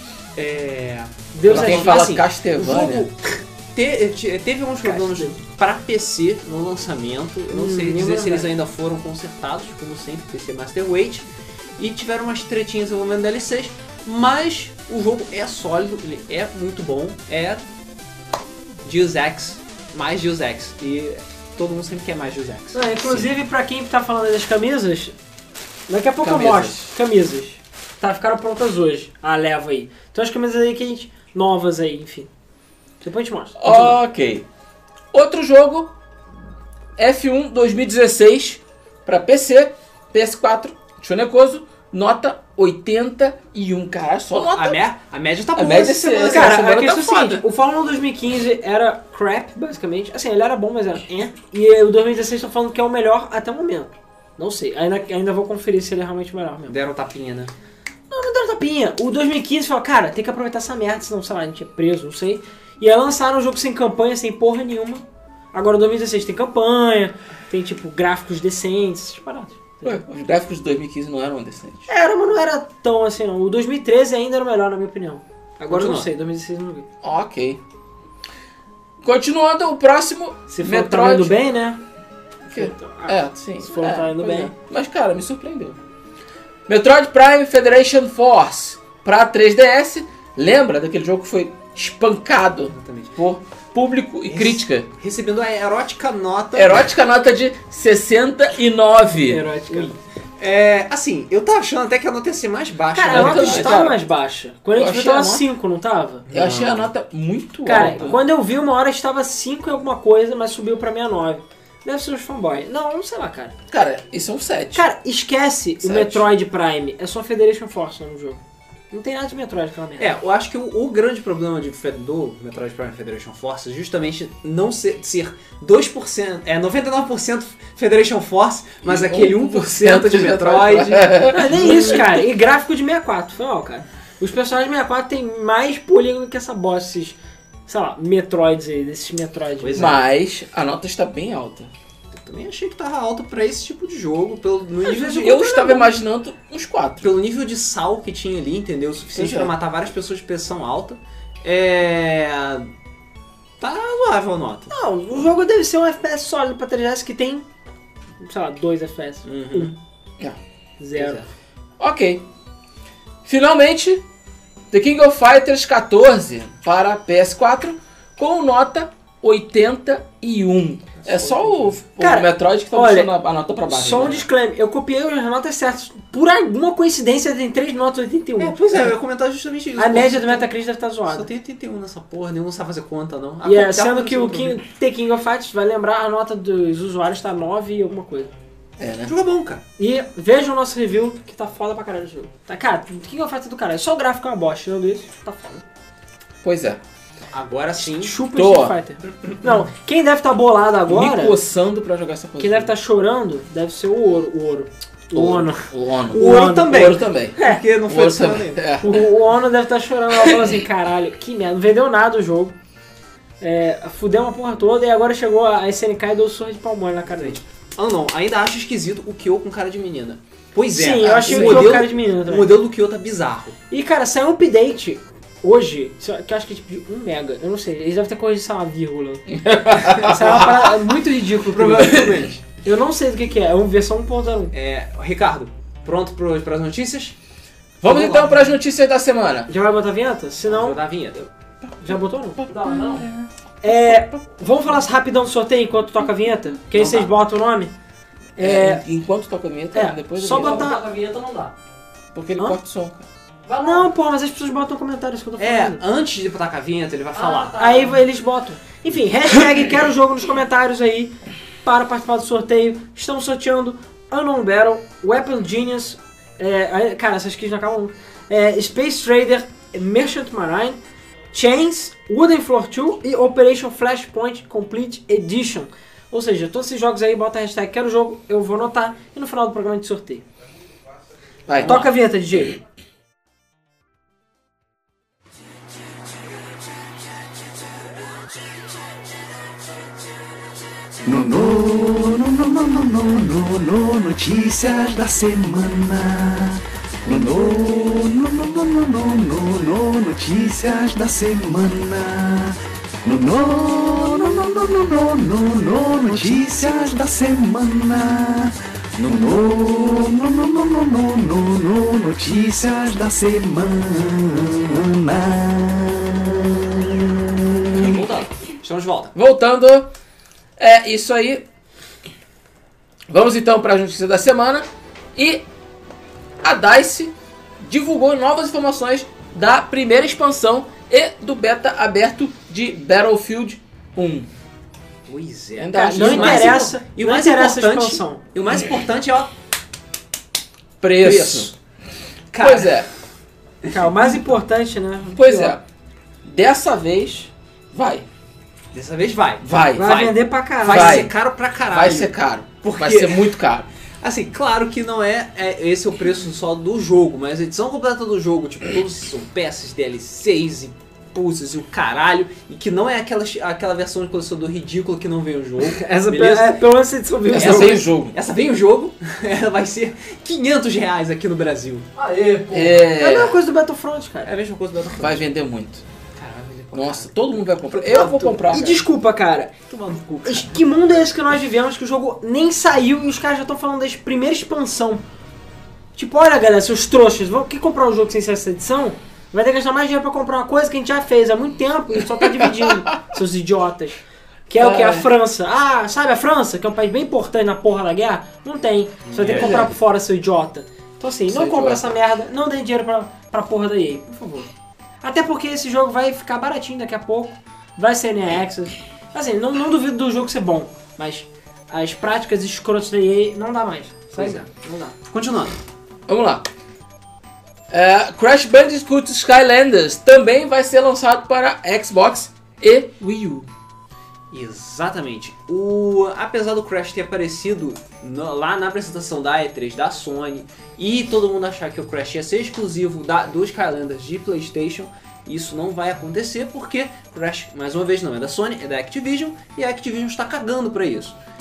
É. Deus Mas, Pra X. quem fala assim, O Castlevania. jogo te- te- teve alguns problemas para PC no lançamento. Eu não Hum, sei nem dizer se eles verdade. ainda foram consertados, como sempre, PC Master Weight. E tiveram umas tretinhas envolvendo DLCs. Mas o jogo é sólido, ele é muito bom. É Deus Ex, mais Deus Ex. E todo mundo sempre quer mais Deus Ex. Não, inclusive, pra quem tá falando aí das camisas, daqui a pouco eu Camisas. mostro. Camisas. Tá, ficaram prontas hoje. A leva aí. Então as camisas aí que a gente. Novas aí, enfim. Depois a gente mostra. Ok. Outro jogo, F1 2016, para PC, PS4, Chonecoso, nota 81. Caralho, só Pô, nota. a, mé- a média tá a boa. média essa é- semana, essa Cara, semana a questão tá é o seguinte, o Fórmula 1 2015 era crap, basicamente. Assim, ele era bom, mas era eh. E o 2016 estão falando que é o melhor até o momento. Não sei, ainda, ainda vou conferir se ele é realmente o melhor mesmo. Deram tapinha, né? Não, não deram tapinha. O 2015 falou, cara, tem que aproveitar essa merda, senão, sei lá, a gente é preso, não sei. E aí lançaram um jogo sem campanha, sem porra nenhuma. Agora o 2016 tem campanha, tem, tipo, gráficos decentes, essas paradas. Ué, os gráficos de 2015 não eram decentes. Era, mas não era tão assim não. O 2013 ainda era o melhor, na minha opinião. Agora eu não Continua. sei, 2016 eu não vi. Ok. Continuando, o próximo. Se for tá Metroid. indo bem, né? Então, Que- É, sim. Se for, é, Ah, tá indo pois bem. é. Mas, cara, me surpreendeu. Metroid Prime Federation Force pra 3DS. Lembra daquele jogo que foi espancado Exatamente. por público e Esse- crítica? Recebendo a erótica nota. Erótica nota de 69. Erótica. É, assim, eu tava achando até que a nota ia ser mais baixa. Cara, né? a eu nota também, estava cara. mais baixa. Quando a Eu gente viu, achei a tava nota- 5, não tava? Eu achei a nota muito Cara, alta. quando eu vi, uma hora estava 5 e alguma coisa, mas subiu pra 69. Deve ser os fanboys. Não, não sei lá, cara. Cara, isso é um 7. Cara, esquece Sete. o Metroid Prime. É só Federation Force no jogo. Não tem nada de Metroid, pelo menos. É, eu acho que o, o grande problema de, Fed- do Metroid Prime Federation Force é justamente não ser, ser 2%, é 99% Federation Force, mas E aquele 1% de Metroid. Não, é nem isso, cara. E gráfico de 64. Foi mal, cara. Os personagens de 64 têm mais polígono que essa boss, esses, sei lá, Metroids aí, desses Metroids. Pois é. Mas a nota está bem alta. É. Eu também achei que tava alto pra esse tipo de jogo, pelo, no nível vezes de, Eu estava imaginando uns 4. pelo nível de sal que tinha ali, entendeu? O suficiente Pois é. pra matar várias pessoas de pressão alta. É. Tá razoável a nota. Não, o jogo deve ser um FPS sólido pra 3DS que tem, sei lá, 2 FPS. Uhum. é. Zero. Ok. Finalmente, The King of Fighters 14 para PS4 com nota 81. É só o, o Cara, Metroid que tá olha, puxando a, a nota pra né? baixo. Só um disclaimer, eu copiei as notas certas. Por alguma coincidência, tem três notas 81. É, pois é, eu ia comentar justamente isso. A média do Metacritic deve estar Só zoada. tem 81 nessa porra, nenhum não sabe fazer conta, não. E é, conta- sendo que o conta- King, The King of Fighters vai lembrar, a nota dos usuários tá 9 e alguma coisa. É, né? O jogo é bom, cara. E veja o nosso review, que tá foda pra caralho o jogo. Tá, cara, o King of Fighters é do caralho. Só o gráfico é uma bosta, tirando isso, tá foda. Pois é. Agora sim. Chupa Tô. o Street Fighter. Não, quem deve tá bolado agora, Me coçando pra jogar essa coisa. quem deve tá chorando, deve ser o Ouro. O Ouro. O Ono. O Ono. O Ouro tá- Ono. também. É, O Ono também. Porque não O foi Ono adicionado também. ainda. É. O, o Ono deve estar chorando lá falando assim, caralho, que merda, não vendeu nada o jogo. É, fudeu uma porra toda e agora chegou a SNK e deu um sorriso de palmolho na cara dele. Ah, não. Ainda acho esquisito o Kyo com cara de menina. Pois é. Sim, eu cara, achei o o modelo, modelo, cara de menino O também. modelo do Kyo tá bizarro. E cara, saiu um update hoje, só- que eu acho que é tipo de 1 mega, eu não sei, eles devem ter corrigido, sei lá, uma vírgula. saiu uma parada muito ridículo pro Provavelmente. Eu não sei do que que é, é uma versão 1.1. é, Ricardo, pronto pro, pras notícias? Vamos lá. então para as notícias da semana. Já vai botar a vinheta? Se Vou não, dar a vinheta. já botou ou não? Não, não. É, vamos falar rapidão do sorteio enquanto toca a vinheta? Que aí Então vocês tá. botam o nome? É, É, enquanto toca a vinheta, É, depois eu só vejo. botar- a vinheta não dá. Porque ele Hã? corta o som, cara. Vai lá. Não, pô, mas as pessoas botam comentários que eu tô É, falando. antes de botar com a vinheta, ele vai falar. tá. Aí eles botam. Enfim, hashtag quero o jogo nos comentários aí para participar do sorteio. Estamos sorteando Unknown Battle, Weapon Genius, é, aí- cara, essas skins não acabam nunca. É, Space Trader, Merchant Marine, Chains, Wooden Floor 2 e Operation Flashpoint Complete Edition. Ou seja, todos esses jogos aí, bota a hashtag quero o jogo, eu vou anotar e no final do programa de sorteio. Vai, Toca a vinheta, DJ. No, no, no, no, no, no, no, no, no, notícias da semana. No, no, no, no, no, no, no, no, no, notícias da semana. No, no, no, no, no, no, no, no, no, notícias da semana. No, no, no, no, no, no, no, no, no, notícias da semana. Voltando. Estamos de volta. Voltando, é isso aí. Vamos então para as notícias da semana. E a DICE divulgou novas informações da primeira expansão e do beta aberto de Battlefield 1. Pois é. Ainda Cara, acho Não e o mais interessa, impor- e o não mais interessa a importante- expansão. E o mais importante é o Preço. preço. Cara, Pois é, Cara, o mais importante, né? pois é. Dessa vez vai. Dessa vez vai. é. Vai. Vai, Vai. vender pra caralho. Vai, é. Vai. ser caro pra caralho. Vai ser caro. Por Vai quê? ser muito caro. Assim, claro que não é, é- esse é o preço só do jogo, mas a edição completa do jogo, tipo, todos são peças, DLCs e pulses e o caralho, e que não é aquela, aquela versão de colecionador ridículo que não vem o jogo. Essa pe- beleza? é, pelo menos você descobriu Essa Essa isso. veio o jogo. Essa vem o jogo, ela vai ser 500 reais aqui no Brasil. Aê, pô. É a É, mesma coisa do Battlefront, cara. É a mesma coisa do Battlefield. vai vender muito. Caralho, ele- é Nossa, todo mundo vai comprar. Eu vou comprar. E desculpa, cara. Tomando cu. cara. Que mundo é esse que nós vivemos que o jogo nem saiu e os caras já estão falando da primeira expansão? Tipo, olha, galera, seus trouxas, vão que comprar um jogo sem ser essa edição? Vai ter que gastar mais dinheiro pra comprar uma coisa que a gente já fez há muito tempo e só tá dividindo, seus idiotas. Que é o que? A Ai. França. Ah, sabe a França, que é um país bem importante na porra da guerra? Não tem. Você vai ter que comprar por fora, seu idiota. Então assim, Seu não compra idiota. essa merda, não dê dinheiro pra, pra porra da EA, por favor. Até porque esse jogo vai ficar baratinho daqui a pouco, vai ser EA Access. Assim, não, não duvido do jogo ser bom, mas as práticas escrotas da EA não dá mais. Pois é. Sabe? Não dá. Continuando. Vamos lá. É, Crash Bandicoot Skylanders também vai ser lançado para Xbox e Wii U. Exatamente. O, apesar do Crash ter aparecido no- lá na apresentação da E3 da Sony e todo mundo achar que o Crash ia ser exclusivo da, dos Skylanders de PlayStation, isso não vai acontecer porque Crash, mais uma vez, não é da Sony, é da Activision e a Activision está cagando pra isso.